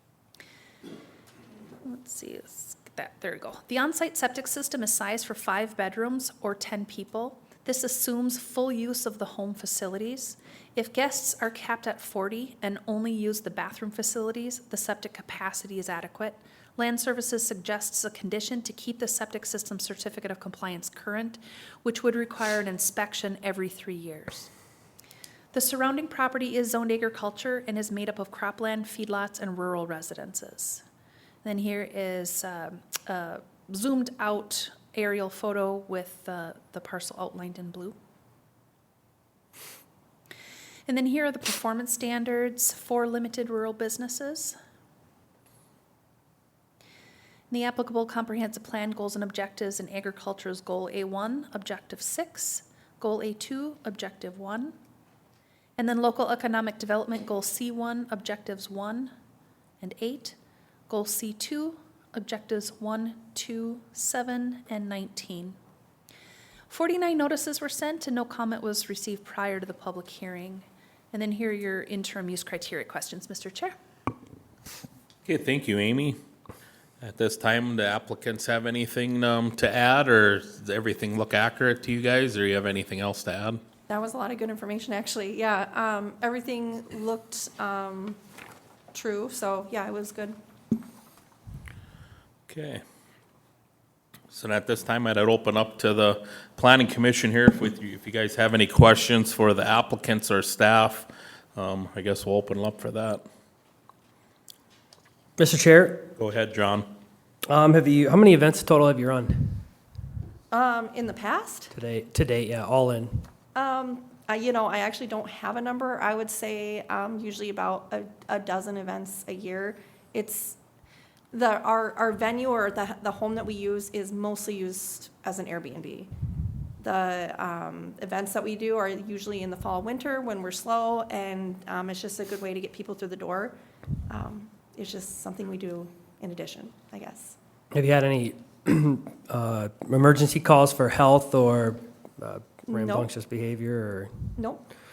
Let's see, let's get that, there we go. The on-site septic system is sized for five bedrooms or 10 people. This assumes full use of the home facilities. If guests are capped at 40 and only use the bathroom facilities, the septic capacity is adequate. Land Services suggests a condition to keep the septic system certificate of compliance current, which would require an inspection every three years. The surrounding property is zoned agriculture and is made up of cropland, feedlots, and rural residences. Then here is um, a zoomed-out aerial photo with uh, the parcel outlined in blue. And then here are the performance standards for limited rural businesses. And The applicable comprehensive plan goals and objectives in agriculture is Goal A1, Objective 6, Goal A2, Objective 1. And then local economic development, Goal C1, Objectives 1 and 8, Goal C2, Objectives 1, 2, 7, and 19. 49 notices were sent and no comment was received prior to the public hearing. And then here are your interim use criteria questions, Mr. Chair. Okay, thank you, Amy. At this time, the applicants have anything um, to add, or does everything look accurate to you guys, or you have anything else to add? That was a lot of good information, actually. Yeah, um, everything looked, um, true, so yeah, it was good. Okay. So at this time, I'd open up to the planning commission here if with you, if you guys have any questions for the applicants or staff. um, I guess we'll open up for that. Mr. Chair, Go ahead, John. um, have you, how many events total have you run Um, in the past, today, to date? Yeah, all in. um, I, you know, I actually don't have a number. I would say, um, usually about a, a dozen events a year. It's, the, our, our venue or the, the home that we use is mostly used as an Airbnb. The, um, events that we do are usually in the fall, winter, when we're slow, and, um, it's just a good way to get people through the door. Um, It's just something we do in addition, I guess. Have you had any uh, emergency calls for health or uh, No. rambunctious behavior or Nope,